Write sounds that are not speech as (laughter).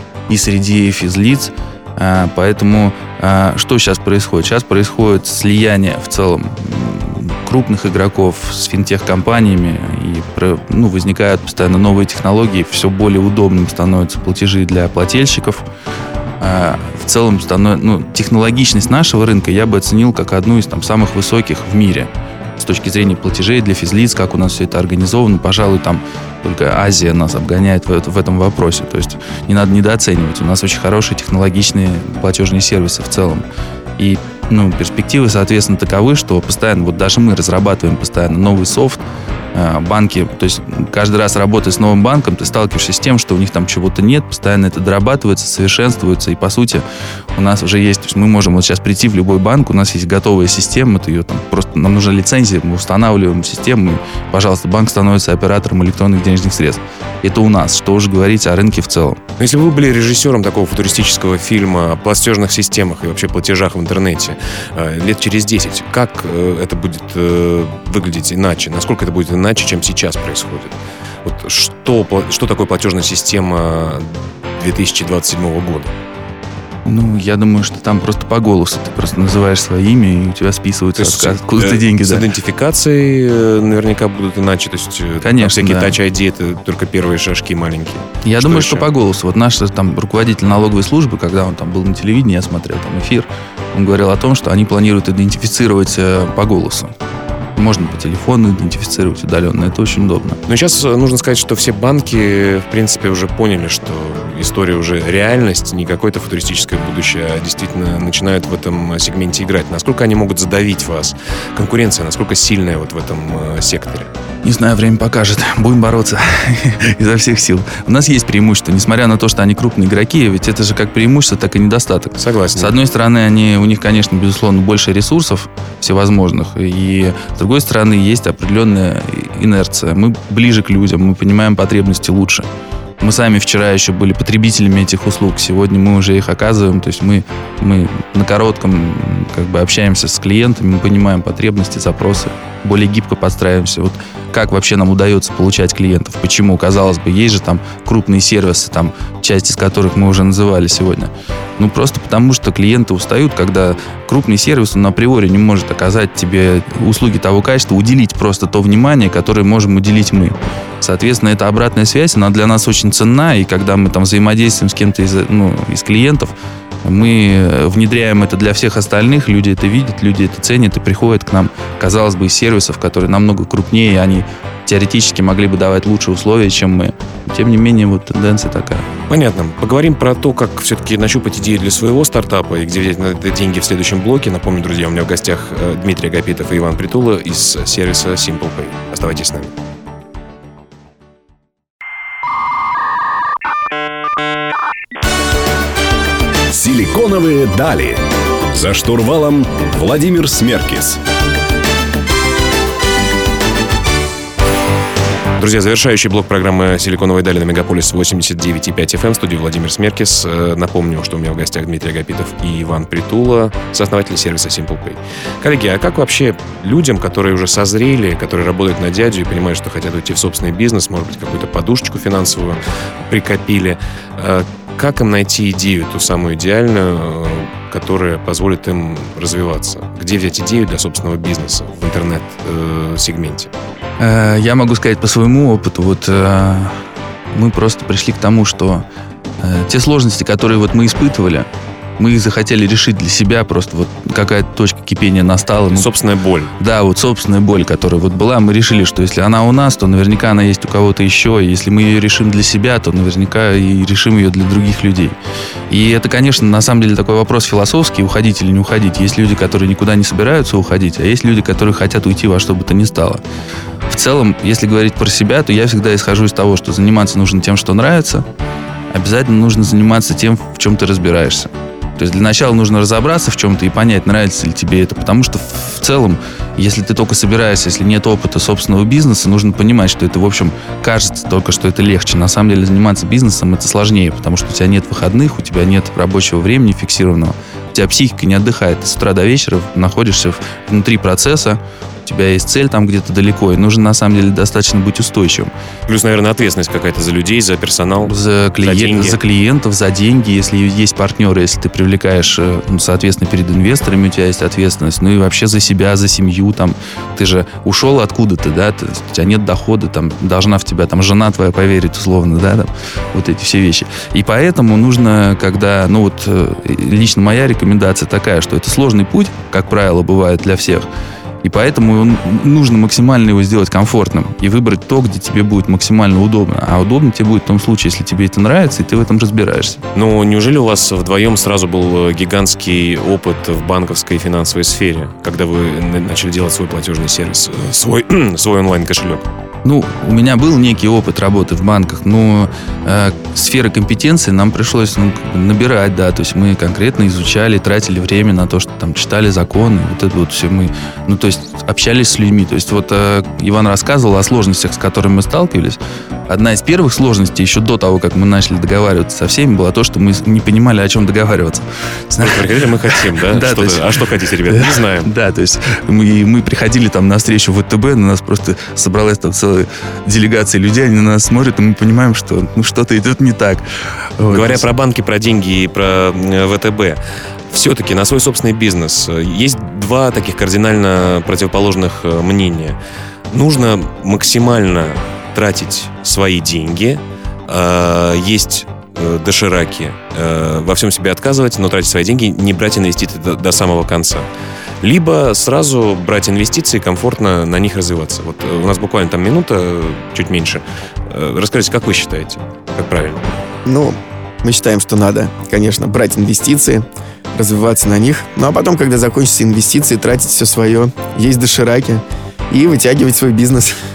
и среди физлиц. А, Поэтому что сейчас происходит? Сейчас происходит слияние в целом крупных игроков с финтех-компаниями, и ну, возникают постоянно новые технологии, все более удобным становятся платежи для плательщиков. А, В целом, ну, технологичность нашего рынка я бы оценил как одну из там, самых высоких в мире с точки зрения платежей для физлиц, как у нас все это организовано. Пожалуй, там только Азия нас обгоняет в, в этом вопросе. То есть не надо недооценивать. У нас очень хорошие технологичные платежные сервисы в целом. И ну, перспективы, соответственно, таковы, что постоянно, вот даже мы разрабатываем постоянно новый софт, банки, то есть каждый раз работая с новым банком, ты сталкиваешься с тем, что у них там чего-то нет, постоянно это дорабатывается, совершенствуется, и по сути у нас уже есть, то есть мы можем вот сейчас прийти в любой банк, у нас есть готовая система, это ее там просто, нам нужна лицензия, мы устанавливаем систему, и, пожалуйста, банк становится оператором электронных денежных средств. Это у нас, что уже говорить о рынке в целом. Если бы вы были режиссером такого футуристического фильма о платежных системах и вообще платежах в интернете э, лет через 10, как э, это будет э, выглядеть иначе? Насколько это будет иначе, чем сейчас происходит? Вот что, что такое платежная система 2027 года? Ну, я думаю, что там просто по голосу ты просто называешь свое имя, и у тебя списываются То есть, откуда э, ты деньги, С да. идентификацией э, наверняка будут иначе. То есть э, Конечно, всякие да. Touch ID это только первые шажки маленькие. Я Что думаю, еще? что по голосу. Вот наш там руководитель налоговой службы, когда он там был на телевидении, я смотрел там эфир, он говорил о том, что они планируют идентифицировать э, по голосу. Можно по телефону идентифицировать удаленно. Это очень удобно. Но сейчас э, нужно сказать, что все банки, в принципе, уже поняли, что история уже реальность, не какое-то футуристическое будущее, а действительно начинают в этом сегменте играть. Насколько они могут задавить вас? Конкуренция, насколько сильная вот в этом э, секторе? Не знаю, время покажет. Будем бороться (laughs) изо всех сил. У нас есть преимущество, несмотря на то, что они крупные игроки, ведь это же как преимущество, так и недостаток. Согласен. С одной стороны, они, у них, конечно, безусловно, больше ресурсов всевозможных, и с другой стороны, есть определенная инерция. Мы ближе к людям, мы понимаем потребности лучше. Мы сами вчера еще были потребителями этих услуг, сегодня мы уже их оказываем, то есть мы, мы на коротком как бы общаемся с клиентами, мы понимаем потребности, запросы, более гибко подстраиваемся. Вот как вообще нам удается получать клиентов, почему, казалось бы, есть же там крупные сервисы, там, часть из которых мы уже называли сегодня. Ну, просто потому, что клиенты устают, когда крупный сервис, он априори не может оказать тебе услуги того качества, уделить просто то внимание, которое можем уделить мы. Соответственно, эта обратная связь, она для нас очень ценна, и когда мы там взаимодействуем с кем-то из, ну, из клиентов, мы внедряем это для всех остальных, люди это видят, люди это ценят и приходят к нам, казалось бы, из сервисов, которые намного крупнее, они теоретически могли бы давать лучшие условия, чем мы. Тем не менее, вот тенденция такая. Понятно. Поговорим про то, как все-таки нащупать идею для своего стартапа и где взять на это деньги в следующем блоке. Напомню, друзья, у меня в гостях э, Дмитрий Агапитов и Иван Притула из сервиса Simple Pay. Оставайтесь с нами. Силиконовые дали. За штурвалом Владимир Смеркис. Друзья, завершающий блок программы «Силиконовые дали» на Мегаполис 89,5 FM студии Владимир Смеркис. Э, напомню, что у меня в гостях Дмитрий Агапитов и Иван Притула, сооснователи сервиса Simple Pay. Коллеги, а как вообще людям, которые уже созрели, которые работают на дядю и понимают, что хотят уйти в собственный бизнес, может быть, какую-то подушечку финансовую прикопили, э, как им найти идею, ту самую идеальную, э, которая позволит им развиваться? Где взять идею для собственного бизнеса в интернет-сегменте? Э, я могу сказать по своему опыту, вот э, мы просто пришли к тому, что те сложности, которые вот мы испытывали, мы захотели решить для себя, просто вот какая-то точка кипения настала. Ну, собственная боль. Да, вот собственная боль, которая вот была, мы решили, что если она у нас, то наверняка она есть у кого-то еще, и если мы ее решим для себя, то наверняка и решим ее для других людей. И это, конечно, на самом деле такой вопрос философский, уходить или не уходить. Есть люди, которые никуда не собираются уходить, а есть люди, которые хотят уйти во что бы то ни стало. В целом, если говорить про себя, то я всегда исхожу из того, что заниматься нужно тем, что нравится, обязательно нужно заниматься тем, в чем ты разбираешься. То есть для начала нужно разобраться в чем-то и понять, нравится ли тебе это. Потому что в целом, если ты только собираешься, если нет опыта собственного бизнеса, нужно понимать, что это, в общем, кажется только, что это легче. На самом деле заниматься бизнесом это сложнее, потому что у тебя нет выходных, у тебя нет рабочего времени фиксированного, у тебя психика не отдыхает. Ты с утра до вечера находишься внутри процесса, тебя есть цель там где-то далеко, и нужно на самом деле достаточно быть устойчивым. Плюс, наверное, ответственность какая-то за людей, за персонал, за, клиент, за, деньги. за клиентов, за деньги, если есть партнеры, если ты привлекаешь, э, ну, соответственно, перед инвесторами у тебя есть ответственность, ну и вообще за себя, за семью, там, ты же ушел откуда-то, да, ты, у тебя нет дохода, там, должна в тебя там жена твоя поверить, условно, да, там, вот эти все вещи. И поэтому нужно, когда, ну вот, э, лично моя рекомендация такая, что это сложный путь, как правило, бывает для всех, и поэтому нужно максимально его сделать комфортным и выбрать то, где тебе будет максимально удобно. А удобно тебе будет в том случае, если тебе это нравится, и ты в этом разбираешься. Ну, неужели у вас вдвоем сразу был э, гигантский опыт в банковской финансовой сфере, когда вы начали делать свой платежный сервис, э, свой, (clears throat) свой онлайн-кошелек? Ну, у меня был некий опыт работы в банках, но э, сферы компетенции нам пришлось ну, набирать, да, то есть мы конкретно изучали, тратили время на то, что там читали законы, вот это вот все мы, ну, то есть общались с людьми, то есть вот э, Иван рассказывал о сложностях, с которыми мы сталкивались. Одна из первых сложностей, еще до того, как мы начали договариваться со всеми, была то, что мы не понимали, о чем договариваться. Приходили, мы хотим, да? (laughs) да что есть, а что хотите, ребята, не (laughs) знаем. Да, то есть мы, мы приходили там на встречу в ВТБ, на нас просто собралась там целая делегация людей, они на нас смотрят, и мы понимаем, что ну, что-то идет не так. Вот. Говоря про банки, про деньги и про ВТБ, все-таки на свой собственный бизнес есть два таких кардинально противоположных э, мнения. Нужно максимально тратить свои деньги, э, есть э, дошираки, во всем себе отказывать, но тратить свои деньги, не брать инвестиции до, до самого конца либо сразу брать инвестиции, комфортно на них развиваться. Вот э, у нас буквально там минута, чуть меньше. Э, расскажите, как вы считаете, как правильно? Ну, мы считаем, что надо, конечно, брать инвестиции, развиваться на них, ну а потом, когда закончатся инвестиции, тратить все свое, есть дошираки и вытягивать свой бизнес.